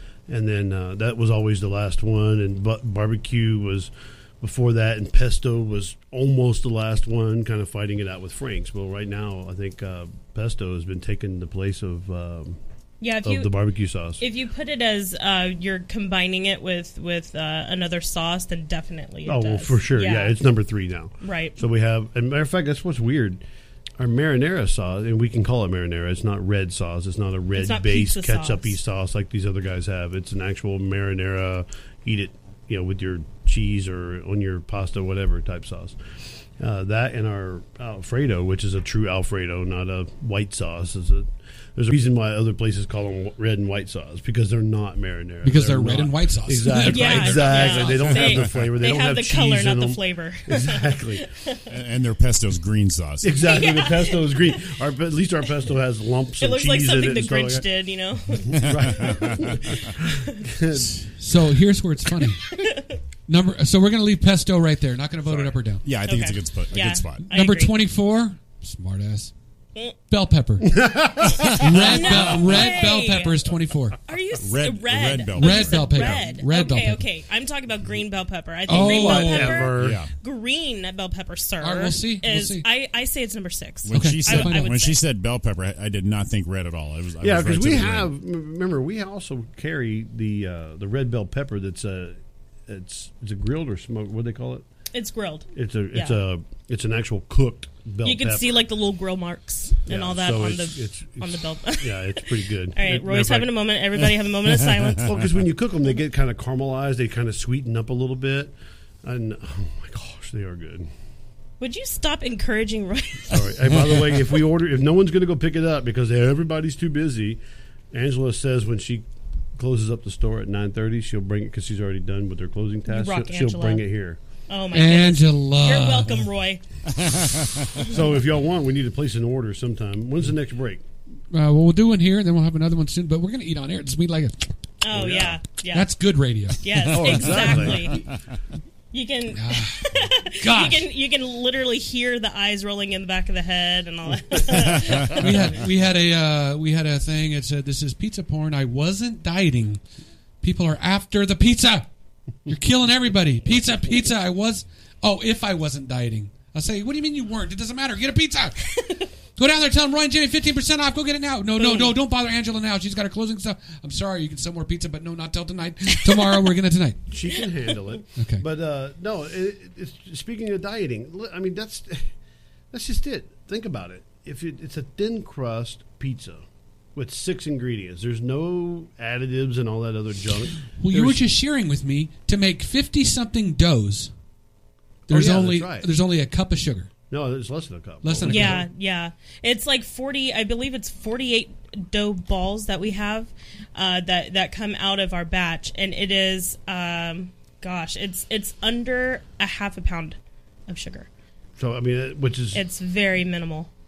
and then uh, that was always the last one and bu- barbecue was before that and pesto was almost the last one kind of fighting it out with Frank's well right now I think uh, pesto has been taking the place of um, Yeah, if of you the barbecue sauce if you put it as uh, you're combining it with with uh, another sauce, then definitely. It Oh, well, does. for sure. Yeah. it's number three now. Right. So we have, and matter of fact, that's what's weird. Our marinara sauce, and we can call it marinara. It's not red sauce. It's not a red not based pizza ketchup-y sauce. sauce like these other guys have. It's an actual marinara. Eat it, you know, with your cheese or on your pasta, whatever type sauce. Uh, that and our Alfredo, which is a true Alfredo, not a white sauce. Is a there's a reason why other places call them red and white sauce because they're not marinara. Because they're red not. and white sauce. Exactly. yeah, exactly. yeah. They don't have the flavor. They, they don't have, have the cheese color, in not the them. flavor. Exactly. and their pesto's green sauce. Exactly. The pesto is green. Our, at least our pesto has lumps it and looks cheese like in something it. the and stuff like Grinch did, that. you know. so here's where it's funny. Number. So we're going to leave pesto right there. Not going to vote it up or down. Yeah, I think it's a Okay. good spot. A Yeah. good spot. I Number agree. twenty four. Smart ass. Bell pepper. red bell, way. red bell pepper is twenty four. Are you s- Red- red red bell Oh, you pepper. Red said bell pepper. Red, Red bell okay, pepper. okay. I'm talking about green bell pepper. I think Oh, green bell pepper, Whatever. Yeah. green bell pepper, sir. All right, we'll see, we'll is- see. I, I say it's number six. When Okay. she I- said I would when she say. said bell pepper, I, I did not think red at all. I was I Yeah, was right because to we the red. have. m- Remember, we also carry the uh, the red bell pepper. That's a it's it's a grilled or smoked. What do they call it? It's grilled. It's a it's Yeah. a it's an actual cooked bell. you can pepper. see like the little grill marks and Yeah, all that so on the it's- it's- on the it's- bell. Yeah, it's pretty good. all right, Roy's having a moment. Everybody have a moment of silence. Well, because when you cook them, they get kind of caramelized. They kind of sweeten up a little bit, and oh my gosh, they are good. Would you stop encouraging Roy? Sorry. Hey, by the way, if we order, if no one's going to go pick it up because everybody's too busy, Angela says when she closes up the store at nine thirty, she'll bring it because she's already done with her closing task. rock, she'll, she'll Angela. bring it here. Oh my goodness. Angela. You're welcome, Roy. So if y'all want, we need to place an order sometime. When's the next break? Uh, well, we'll do one here, and then we'll have another one soon. But we're going to eat on air. It's gonna be like a, Oh, yeah. yeah. that's good radio. yes, Oh, exactly. exactly. You can you Gosh, can you can literally hear the eyes rolling in the back of the head and all that. we had we had a uh, we had a thing. It said, "This is pizza porn." I wasn't dieting. People are after the pizza. You're killing everybody. Pizza, pizza. I was. Oh, if I wasn't dieting, I say, what do you mean you weren't? It doesn't matter. Get a pizza. go down there, tell them Ryan Jimmy fifteen percent off. Go get it now. No, no, no, don't bother Angela now. She's got her closing stuff. I'm sorry, you can sell more pizza, but no, not till tonight. Tomorrow we're gonna tonight. She can handle it. Okay. But uh, no, it, it's, speaking of dieting, li- I mean that's that's just it. Think about it. If it, it's a thin crust pizza with six ingredients, there's no additives and all that other junk. Well, you were There's- Oh, just sharing with me to make fifty something doughs. There's yeah, that's only right. there's only a cup of sugar. no, there's less than a cup. Less than a cup. Yeah, yeah. It's like forty. I believe it's forty-eight dough balls that we have uh, that that come out of our batch, and it is, um, gosh, it's it's under a half a pound of sugar. So I mean, it- which is It's very minimal.